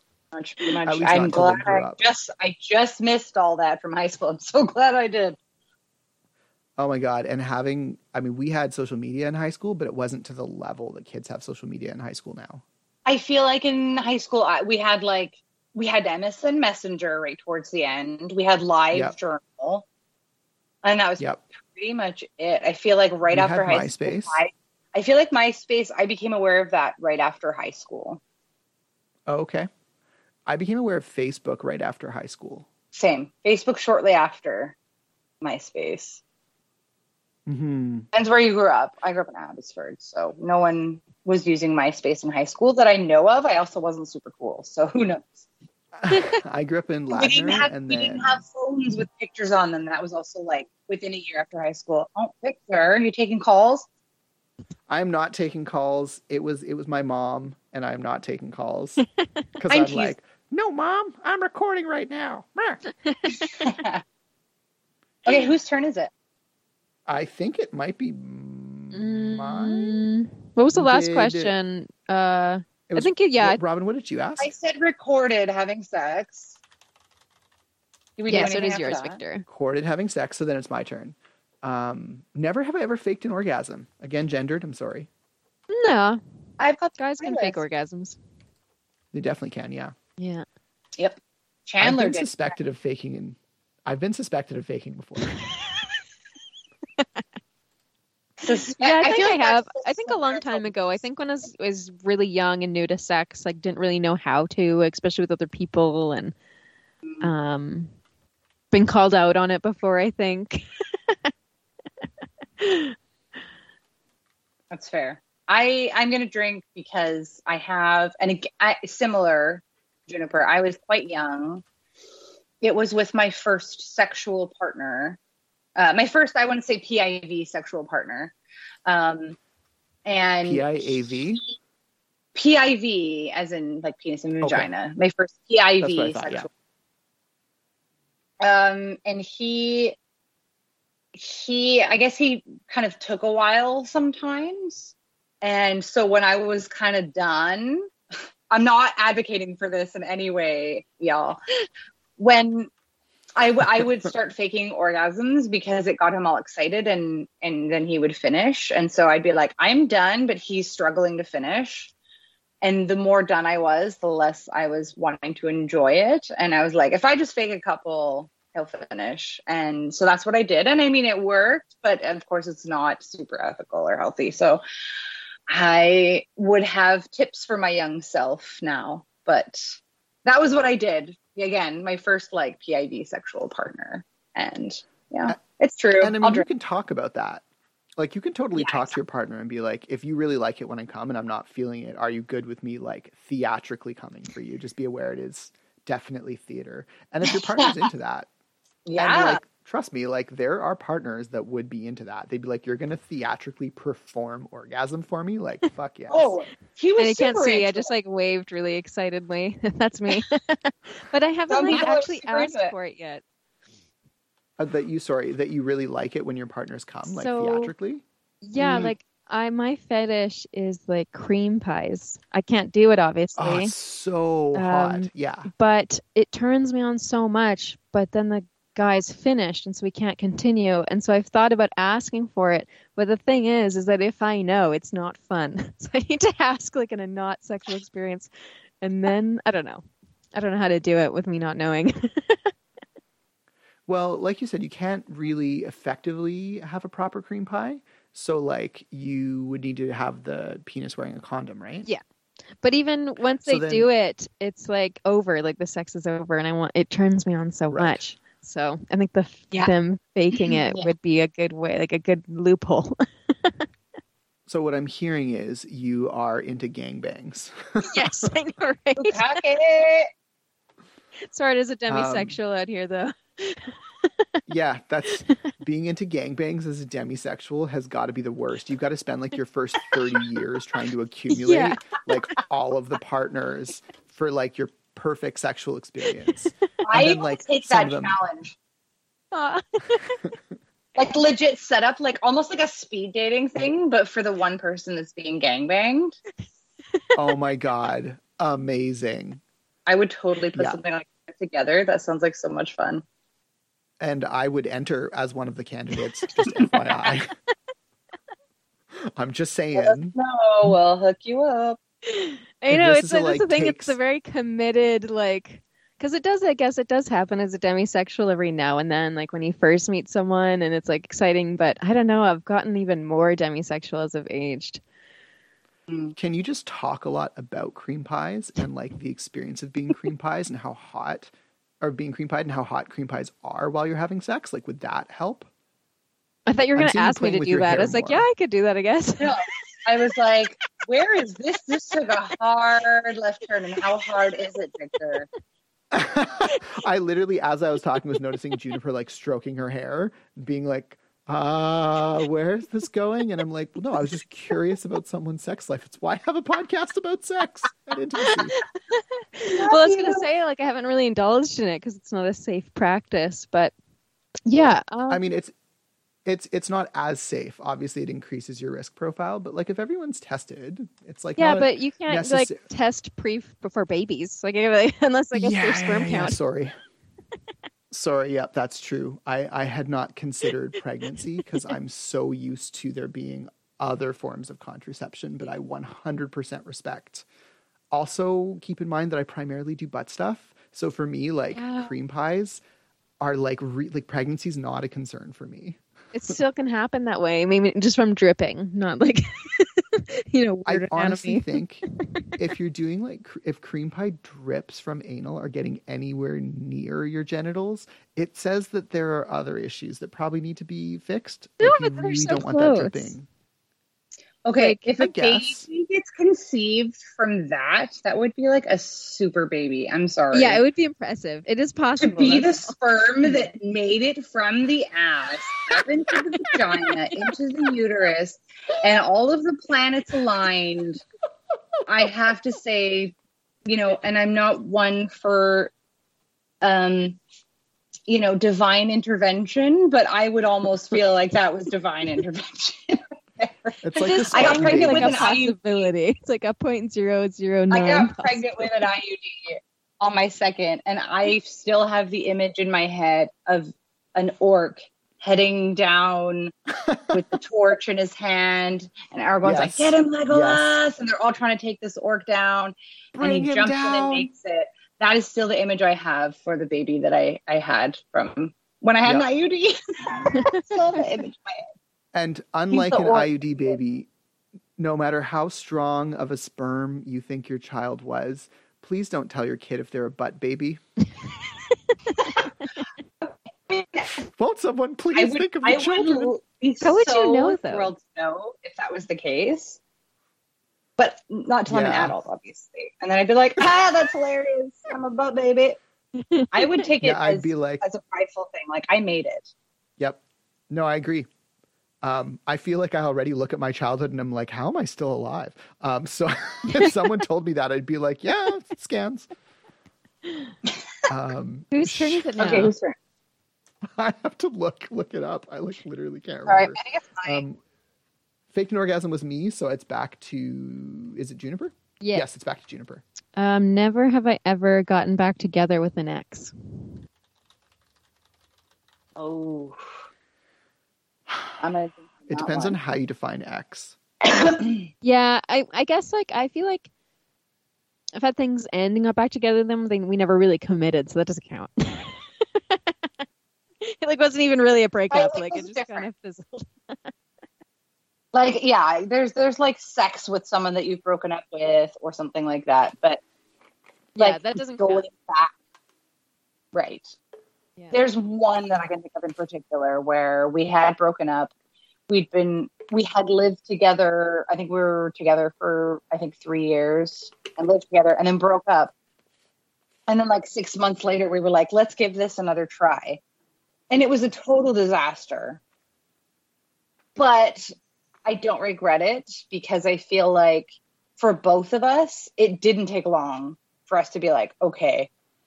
Much, pretty much. At least I'm not till they glad I just I just missed all that from high school. I'm so glad I did. Oh my god! And having, I mean, we had social media in high school, but it wasn't to the level that kids have social media in high school now. I feel like in high school I, we had like we had MSN Messenger right towards the end. We had Live Yep. Journal, and that was Yep. pretty much it. I feel like right We after high MySpace. school, I, I feel like MySpace. I became aware of that right after high school. Oh, okay. I became aware of Facebook right after high school. Same Facebook shortly after MySpace. Mm-hmm. Depends where you grew up. I grew up in Abbotsford, so no one was using MySpace in high school that I know of. I also wasn't super cool, so who knows? I grew up in we didn't have and we then didn't have phones with pictures on them. That was also like within a year after high school. Oh, picture? You taking calls? I'm not taking calls. It was it was my mom, and I'm not taking calls because I'm I'm like, no, mom, I'm recording right now. Meh." okay, whose turn is it? I think it might be mine. Mm, what was the last Did- question? Uh, It I was- think it, yeah. What- Robin, what did you ask? I said recorded having sex. Did we do yeah, so it anything is after yours, that? Victor. Recorded having sex, so then it's my turn. Um, never have I ever faked an orgasm. Again, gendered. I'm sorry. No, I've got guys can fake orgasms. They definitely can. Yeah. Yeah. Yep. Chandler I've been did. suspected of faking, and I've been suspected of faking before. Suspe- Yeah, I think feel I, have. that's I think a long time ago. I think when I was, was really young and new to sex, like didn't really know how to, especially with other people, and um, been called out on it before. I think. That's fair. I I'm gonna drink because I have and ag- I, similar Juniper. I was quite young. It was with my first sexual partner. Uh, my first, I want to say PIV sexual partner. Um, and PIAV. PIV, as in like penis and Okay. vagina. My first That's what I PIV thought, sexual. Um, and he, he, I guess he kind of took a while sometimes. And so when I was kind of done, I'm not advocating for this in any way, y'all. When I, w- I would start faking orgasms because it got him all excited and and then he would finish. And so I'd be like I'm done but he's struggling to finish. And the more done I was the less I was wanting to enjoy it. And I was like if I just fake a couple he'll finish. And so that's what I did. And I mean it worked but of course it's not super ethical or healthy. So I would have tips for my young self now but that was what I did again my first like PIV sexual partner and yeah it's true And I mean, I'll you drink. can talk about that. Like, you can totally Yeah, talk to your partner and be like, if you really like it when I come and I'm not feeling it, are you good with me, like, theatrically coming for you? Just be aware it is definitely theater. And if your partner's into that, yeah like, trust me, like, there are partners that would be into that. They'd be like, you're going to theatrically perform orgasm for me? Like, fuck yes. oh he was And I can't see. I just like waved really excitedly. That's me. but I haven't like actually asked it. for it yet. Uh, that you sorry that you really like it when your partners come like So- theatrically. Yeah, Mm. like I my fetish is like cream pies. I can't do it obviously, Oh, it's so hot. Um, Yeah. but it turns me on so much. But then the guy's finished, and so we can't continue. And so I've thought about asking for it. But the thing is, is that if I know, it's not fun. So I need to ask like in a not sexual experience, and then I don't know. I don't know how to do it with me not knowing. Well, like you said, you can't really effectively have a proper cream pie. So, like, you would need to have the penis wearing a condom, right? Yeah. But even once So they then- do it, it's like over, like the sex is over, and I want it turns me on so Right. much. So I think the Yeah. them faking it Yeah. would be a good way, like a good loophole. So, what I'm hearing is you are into gangbangs. yes, I know, right? Sorry, there's a Um, demisexual out here though. yeah, that's being into gangbangs as a demisexual has got to be the worst. You've got to spend like your first 30 years trying to accumulate Yeah. like all of the partners for like your perfect sexual experience. I then, like, take that them- challenge. Like legit set up, like almost like a speed dating thing, but for the one person that's being gangbanged. Oh my god, amazing. I would totally put Yeah. something like that together. That sounds like so much fun. And I would enter as one of the candidates, just FYI. I'm just saying. No, we'll hook you up. I know it's is a, a, like, the thing. It's a very committed, like, because it does. I guess it does happen as a demisexual every now and then, like when you first meet someone, and it's like exciting. But I don't know. I've gotten even more demisexual as I've aged. Mm, can you just talk a lot about cream pies and like the experience of being cream pies and how hot or being cream pied and how hot cream pies are while you're having sex? Like, would that help? I thought you were going to ask me to do that. hair I was like, yeah, I could do that. I guess. No, I was like, where is this? This took a hard left turn, and how hard is it, Victor? I literally, as I was talking, was noticing Juniper like stroking her hair, being like, uh, where's this going? And I'm like, well, no, I was just curious about someone's sex life. It's why I have a podcast about sex and intimacy. well, I was going to say like I haven't really indulged in it because it's not a safe practice. But yeah, um, I mean, it's it's it's not as safe. Obviously, it increases your risk profile, but like if everyone's tested, it's like yeah, but you can't like test pre before babies, like, unless I guess yeah, their sperm yeah, yeah, count. sorry. Sorry, yep, that's true. I, I had not considered pregnancy because I'm so used to there being other forms of contraception, but I 100% respect. Also, keep in mind that I primarily do butt stuff. So for me, like Yeah. cream pies are like re- like pregnancy is not a concern for me. It still can happen that way. Maybe just from dripping, not like you know I honestly think if you're doing like cr- if cream pie drips from anal are getting anywhere near your genitals, it says that there are other issues that probably need to be fixed. No, Like, but you really so don't want that close. dripping. Okay, Like, if I a guess. baby gets conceived from that, that would be like a super baby. I'm sorry. Yeah, it would be impressive. It is possible to be the sperm that made it from the ass up into the vagina, into the uterus, and all of the planets aligned. I have to say, you know, and I'm not one for, um, you know, divine intervention, but I would almost feel like that was divine intervention. It's like this I got fun pregnant like with a an IUD. possibility. It's like a point zero zero I got pregnant with an IUD on my second, and I still have the image in my head of an orc heading down with the torch in his hand, and Aragorn's like, "Get him, Legolas!" And they're all trying to take this orc down, Bring and he him jumps in and makes it. That is still the image I have for the baby that I I had from when I had an IUD. still the image in my head. And unlike an orc. IUD baby, no matter how strong of a sperm you think your child was, please don't tell your kid if they're a butt baby. Won't someone please would, think of the I children? would be How would you know, though? thrilled to know if that was the case. But not till I'm an adult, obviously. And then I'd be like, ah, that's hilarious. I'm a butt baby. I would take it Yeah, I'd as, be like, as a prideful thing. Like, I made it. Yep. No, I agree. Um, I feel like I already look at my childhood and I'm like, how am I still alive? Um, so if someone told me that, I'd be like, yeah, scans. Um, Whose turn is it now? Okay, who's turn? I have to look look it up. I like literally can't All right, remember. I think it's mine. Um, faked an orgasm was me, so it's back to is it Juniper? Yeah. Yes, it's back to Juniper. Um, never have I ever gotten back together with an ex. oh, I'm gonna. think It that depends on how you define X. Yeah, I I guess like I feel like I've had things ending up back together with them. Then we never really committed, so that doesn't count. it like wasn't even really a breakup. think Like it it's just kind of fizzled. like yeah there's there's like sex with someone that you've broken up with or something like that but Yeah, like that doesn't going count. back right Yeah. there's one that i can think of in particular where we had broken up we'd been we had lived together i think we were together for i think three years and lived together and then broke up and then like six months later we were like let's give this another try and it was a total disaster but I don't regret it because I feel like for both of us, it didn't take long for us to be like, okay,